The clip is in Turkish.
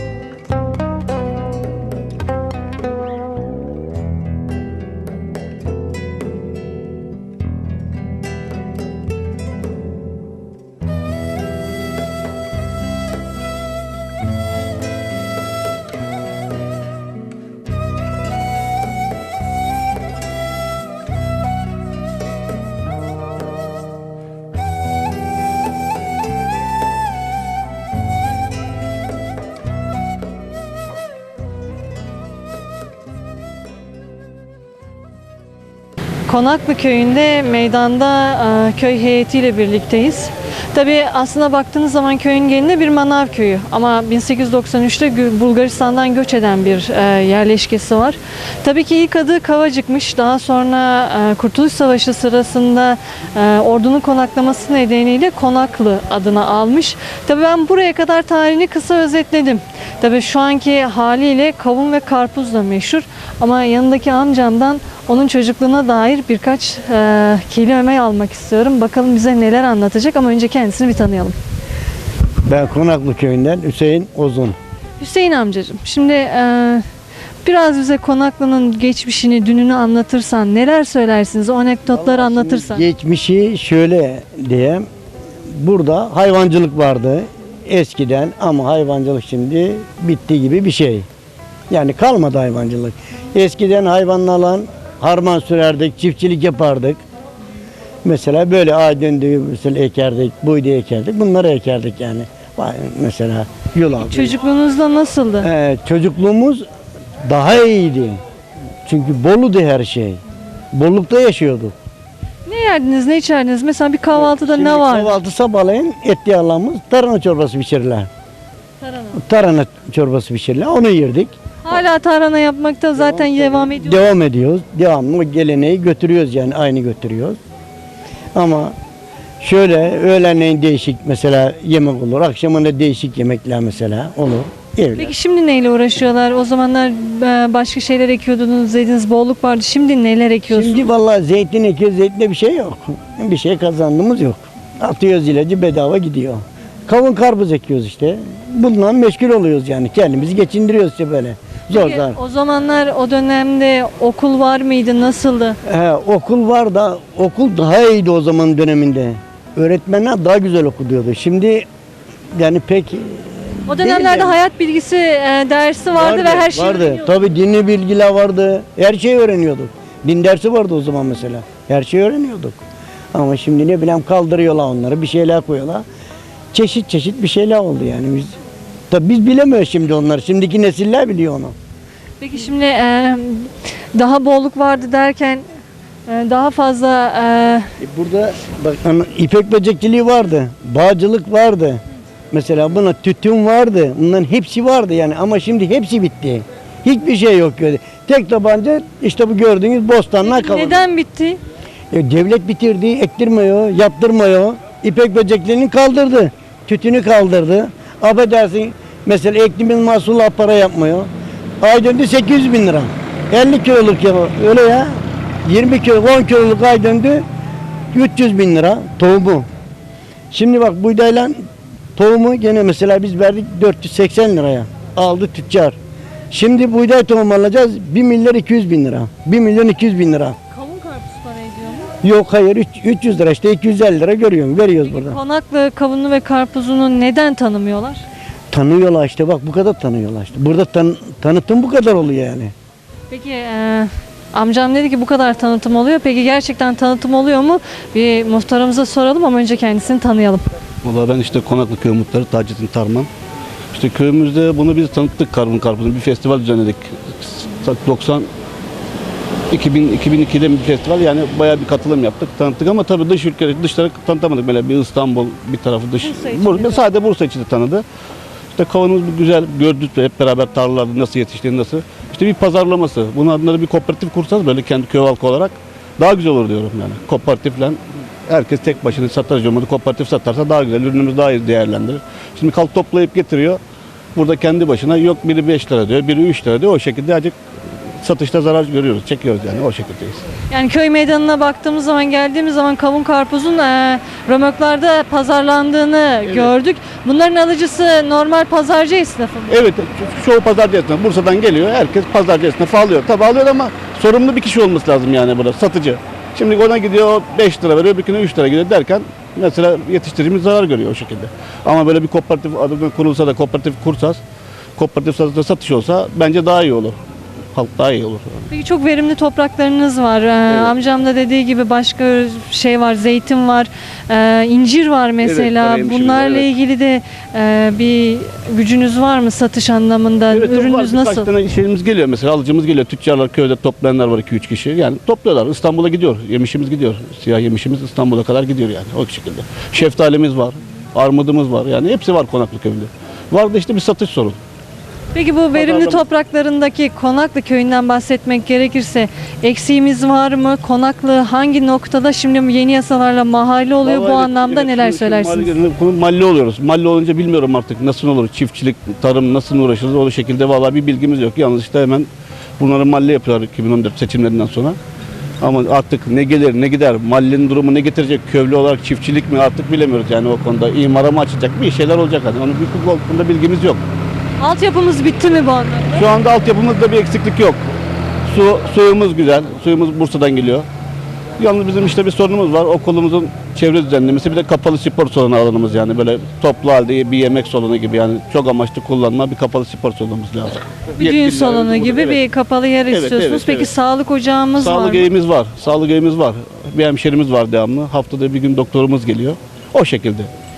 Konaklı köyünde meydanda e, köy heyetiyle birlikteyiz. Tabii aslında baktığınız zaman köyün genelinde bir manav köyü ama 1893'te Gü- Bulgaristan'dan göç eden bir e, yerleşkesi var. Tabii ki ilk adı Kavacık'mış. Daha sonra e, Kurtuluş Savaşı sırasında e, ordunun konaklaması nedeniyle Konaklı adını almış. Tabii ben buraya kadar tarihini kısa özetledim. Tabii şu anki haliyle kavun ve karpuzla meşhur ama yanındaki amcamdan onun çocukluğuna dair birkaç e, kelime almak istiyorum. Bakalım bize neler anlatacak ama önce kendisini bir tanıyalım. Ben Konaklı köyünden Hüseyin Ozun. Hüseyin amcacığım şimdi e, biraz bize Konaklı'nın geçmişini, dününü anlatırsan neler söylersiniz? O anekdotları anlatırsan. Geçmişi şöyle diyeyim. Burada hayvancılık vardı eskiden ama hayvancılık şimdi bitti gibi bir şey. Yani kalmadı hayvancılık. Eskiden hayvanlarla harman sürerdik, çiftçilik yapardık. Mesela böyle ağaç döndüğü mesela ekerdik, buydu ekerdik. Bunları ekerdik yani. Mesela yulaf. Çocukluğunuzda nasıldı? Ee, çocukluğumuz daha iyiydi. Çünkü Bolu'du her şey. Bollukta yaşıyorduk. Ne yerdiniz, ne içerdiniz? Mesela bir kahvaltıda Şimdi ne var? Kahvaltı sabahleyin etli yağlamız tarhana çorbası pişirirler. Tarhana çorbası pişirirler. Onu yerdik. Hala tarhana yapmakta zaten devam ediyor. Devam ediyoruz. Devamlı o geleneği götürüyoruz yani aynı götürüyoruz. Ama şöyle öğlenleyin değişik mesela yemek olur. Akşamında değişik yemekler mesela olur. Öyle. Peki şimdi neyle uğraşıyorlar? O zamanlar e, başka şeyler ekiyordunuz dediniz, bolluk vardı. Şimdi neler ekiyorsunuz? Şimdi vallahi zeytin ekiyoruz. Zeytinde bir şey yok. Bir şey kazandığımız yok. Atıyoruz ilacı bedava gidiyor. Kavun karpuz ekiyoruz işte. Bundan meşgul oluyoruz yani. Kendimizi geçindiriyoruz işte böyle. Zor Peki, o zamanlar o dönemde okul var mıydı? Nasıldı? He, okul var da okul daha iyiydi o zaman döneminde. Öğretmenler daha güzel okutuyordu. Şimdi yani pek O dönemlerde yani. hayat bilgisi e, dersi vardı, ve her şey vardı. öğreniyorduk. Tabii dinli bilgiler vardı. Her şeyi öğreniyorduk. Din dersi vardı o zaman mesela. Her şeyi öğreniyorduk. Ama şimdi ne bileyim kaldırıyorlar onları, bir şeyler koyuyorlar. Çeşit çeşit bir şeyler oldu yani biz. Tabii biz bilemiyoruz şimdi onları. Şimdiki nesiller biliyor onu. Peki şimdi e, daha bolluk vardı derken e, daha fazla e, E Burada bak ana- ipek böcekçiliği vardı, bağcılık vardı. Mesela buna tütün vardı. Bunların hepsi vardı yani ama şimdi hepsi bitti. Hiçbir şey yok böyle. Tek tabanca işte bu gördüğünüz bostanlar kaldı. neden bitti? E, devlet bitirdi, ektirmiyor, yaptırmıyor. İpek böceklerini kaldırdı. Tütünü kaldırdı. Affedersin mesela ektiğimiz mahsulla para yapmıyor. Ay döndü 800 bin lira. 50 kiloluk ya öyle ya. 20 kilo, 10 kiloluk ay döndü 300 bin lira tohumu. Şimdi bak buğdayla tohumu gene mesela biz verdik 480 liraya. Aldı tüccar. Şimdi buğday tohumu alacağız 1 milyar 200 bin lira. 1 milyon 200 bin lira. Yok hayır üç- 300 lira işte 250 lira görüyorum veriyoruz burada. Konaklı kavunu ve karpuzunu neden tanımıyorlar? Tanıyorlar işte bak bu kadar tanıyorlar işte. Burada tan- tanıtım bu kadar oluyor yani. Peki e, amcam dedi ki bu kadar tanıtım oluyor. Peki gerçekten tanıtım oluyor mu? Bir muhtarımıza soralım ama önce kendisini tanıyalım. Valla ben işte Konaklı Köy Muhtarı Taceddin Tarman. İşte köyümüzde bunu biz tanıttık Karbon Karpuz'un bir festival düzenledik. 90 2000, 2002'de bir festival yani bayağı bir katılım yaptık, tanıttık ama tabii dış ülke, dışlara tanıtamadık. Böyle bir İstanbul bir tarafı dış. Bursa için Bur- de. sadece Bursa için de tanıdı. İşte kavunumuz bir güzel gördük hep beraber tarlalarda nasıl yetiştiğini nasıl. İşte bir pazarlaması. Bunun adına bir kooperatif kursanız böyle kendi köy halkı olarak daha güzel olur diyorum yani. Kooperatifle herkes tek başına satar olmadı. Kooperatif satarsa daha güzel, ürünümüz daha iyi değerlendirir. Şimdi kalk toplayıp getiriyor. Burada kendi başına yok biri 5 lira diyor, biri 3 lira diyor. O şekilde acık satışta zarar görüyoruz, çekiyoruz yani o şekildeyiz. Yani köy meydanına baktığımız zaman geldiğimiz zaman kavun karpuzun e, römorklarda pazarlandığını gördük. Bunların alıcısı normal pazarcı esnafı mı? Evet, çoğu pazarcı esnafı Bursa'dan geliyor. Herkes pazarcı esnafı alıyor. Tabii alıyor ama sorumlu bir kişi olması lazım yani burada, satıcı. Şimdi ona gidiyor 5 lira veriyor, öbürküne 3 lira gidiyor derken mesela yetiştiricimiz zarar görüyor o şekilde. Ama böyle bir kooperatif adına kurulsa da kooperatif kursaz, kooperatif satışta satış olsa bence daha iyi olur. Halk daha iyi olur. Peki çok verimli topraklarınız var. Ee, Amcam da dediği gibi başka şey var, zeytin var, ee, incir var mesela. var, hemşire, Bunlarla evet. ilgili de e, bir gücünüz var mı satış anlamında? Evet, var. Ürününüz Birkaç nasıl? tane şeyimiz geliyor mesela alıcımız geliyor. Tüccarlar köyde toplayanlar var 2-3 kişi. Yani topluyorlar. İstanbul'a gidiyor. Yemişimiz gidiyor. Siyah yemişimiz İstanbul'a kadar gidiyor yani o şekilde. Şeftalimiz var. Armudumuz var. Yani hepsi var Konaklı köyünde. Var da işte bir satış sorunu. Peki bu verimli Pazarlama- topraklarındaki Konaklı köyünden bahsetmek gerekirse eksiğimiz var mı? Konaklı hangi noktada şimdi yeni yasalarla mahalle oluyor? bu Vallahi anlamda evet, neler şu- şu söylersiniz? Mahalle, oluyoruz. Mahalle olunca bilmiyorum artık nasıl olur. Çiftçilik, tarım nasıl uğraşırız o şekilde vallahi bir bilgimiz yok. Yalnız işte hemen bunları mahalle yapıyorlar 2014 seçimlerinden sonra. Ama artık ne gelir ne gider, mahallenin durumu ne getirecek, köylü olarak çiftçilik mi artık bilemiyoruz yani o konuda. İmara mı açacak bir şeyler olacak hani. Onun bir konuda bilgimiz yok. Altyapımız bitti mi bu anlamda? Şu anda altyapımızda bir eksiklik yok. Su, suyumuz güzel. Suyumuz Bursa'dan geliyor. Yalnız bizim işte bir sorunumuz var. Okulumuzun çevre düzenlemesi bir de kapalı spor salonu alanımız yani böyle toplu halde bir yemek salonu gibi yani çok amaçlı kullanma bir kapalı spor salonumuz lazım. Bir düğün salonu gibi evet. bir kapalı yer Evet, istiyorsunuz. evet, Peki evet. sağlık ocağımız var Sağlık mı? evimiz var. Sağlık evimiz var. Bir hemşerimiz var devamlı. Haftada bir gün doktorumuz geliyor. O şekilde.